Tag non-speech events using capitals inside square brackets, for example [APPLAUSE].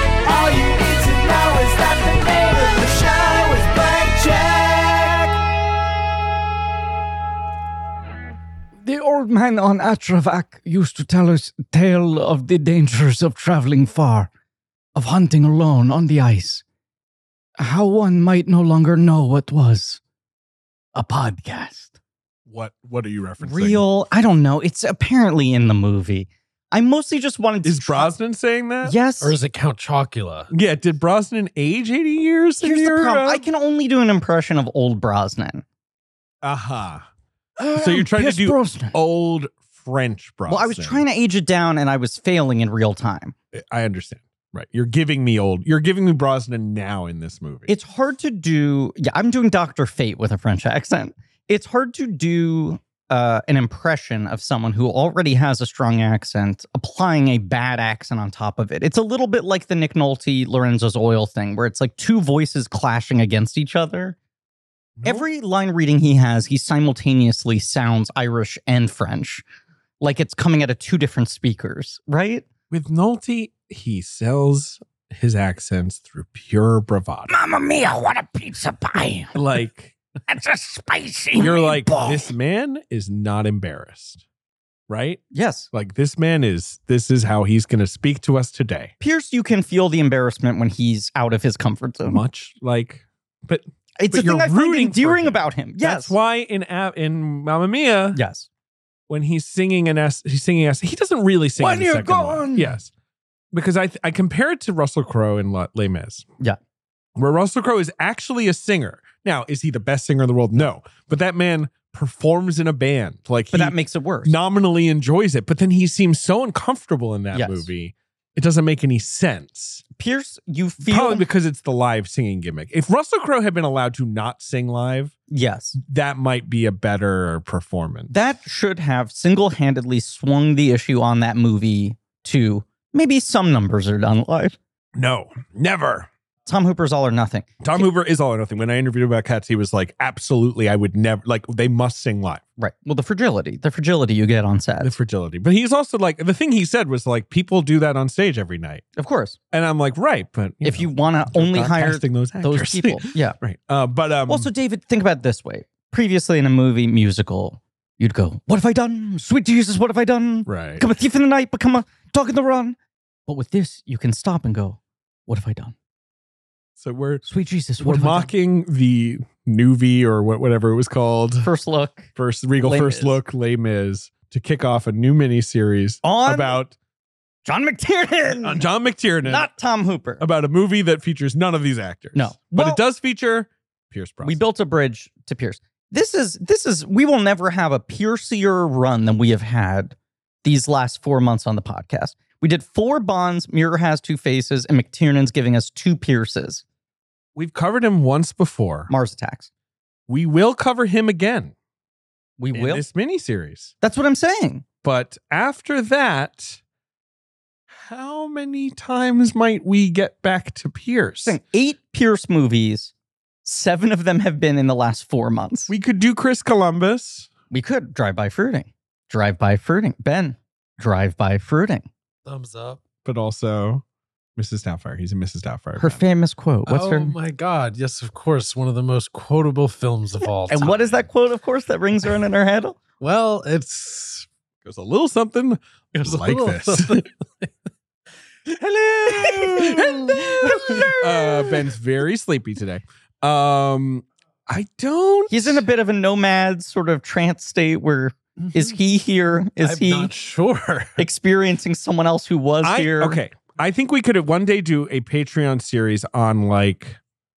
old man on Atravak used to tell us tale of the dangers of traveling far, of hunting alone on the ice, how one might no longer know what was a podcast. What What are you referencing? Real, I don't know. It's apparently in the movie. I mostly just wanted to. Is try- Brosnan saying that? Yes. Or is it Count Chocula? Yeah. Did Brosnan age eighty years? in Here's the your, problem. uh, I can only do an impression of old Brosnan. Aha. So you're trying to Pierce do Brosnan. Old French Brosnan. Well, I was trying to age it down, and I was failing in real time. I understand. Right. You're giving me old. You're giving me Brosnan now in this movie. It's hard to do. Yeah, I'm doing Doctor Fate with a French accent. It's hard to do uh, an impression of someone who already has a strong accent, applying a bad accent on top of it. It's a little bit like the Nick Nolte Lorenzo's Oil thing, where it's like two voices clashing against each other. Nope. Every line reading he has, he simultaneously sounds Irish and French, like it's coming out of two different speakers, right? with Nolte, he sells his accents through pure [LAUGHS] bravado. Mamma mia, what a pizza pie! like That's a spicy. you're like meatball. this man is not embarrassed. Right? Yes. Like this man is this is how he's going to speak to us today. Pierce, you can feel the embarrassment when he's out of his comfort zone. Much like but It's But a thing you're I find rooting for endearing him. about him. Yes. that's why in A- in Mamma Mia Yes. when he's singing an S, he's singing S. He doesn't really sing. When in the you're second one. gone. yes, because I th- I compare it to Russell Crowe in La- Les Mis. Yeah. where Russell Crowe is actually a singer. Now, is he the best singer in the world? No, but that man performs in a band. Like But he that makes it worse. nominally enjoys it, but then he seems so uncomfortable in that Yes. movie. It doesn't make any sense. Pierce, you feel Probably because it's the live singing gimmick. If Russell Crowe had been allowed to not sing live, Yes. that might be a better performance. That should have single-handedly swung the issue on that movie to maybe some numbers are done live. no, never. Tom Hooper's all or nothing. Tom Hoover is all or nothing. When I interviewed him about cats, he was like, absolutely, I would never, like, they must sing live. Right. Well, the fragility. The fragility you get on set. The fragility. But he's also like, the thing he said was like, people do that on stage every night. of course. And I'm like, right, but if know, you want to you're only not hire casting those, those actors. [LAUGHS] people. Yeah. right. Uh, but um, Also, David, think about it this way. Previously in a movie musical, you'd go, What have I done? Sweet Jesus, what have I done? right. Become a thief in the night, become a dog in the run. But with this, you can stop and go, What have I done? So we're Sweet Jesus, we're what have I mocking the Nuvi or what, whatever it was called, done? First look. first Regal Les first Mis. look, Les Mis, to kick off a new miniseries On about John McTiernan. on John McTiernan, Not Tom Hooper. about a movie that features none of these actors. No. but Well- it does feature Pierce Brosnan. We built a bridge to Pierce. This is this is we will never have a piercier run than we have had these last four months on the podcast. We did four bonds, Mirror has two faces, and McTiernan's giving us two pierces. We've covered him once before. Mars attacks. We will cover him again We in will. this miniseries. That's what I'm saying. But after that, how many times might we get back to Pierce? Saying Eight Pierce movies, seven of them have been in the last four months. We, We could do Chris Columbus. we could drive by fruiting, drive by fruiting. Ben, drive by fruiting. Thumbs up. but also Mrs. Doubtfire. He's a Mrs. Doubtfire. Her fan. famous quote. What's oh her? my God. Yes, of course. One of the most quotable films of all time. [LAUGHS] and what is that quote? Of course, that rings around in her head. Well, it's. Goes a little something it's a like little [LAUGHS] this. something. [LAUGHS] Hello. Uh, Ben's very sleepy today. Um, I don't. He's in a bit of a nomad sort of trance state. Where is he here? Is I'm he not sure. experiencing someone else who was I, here? Okay, I think we could one day do a Patreon series on like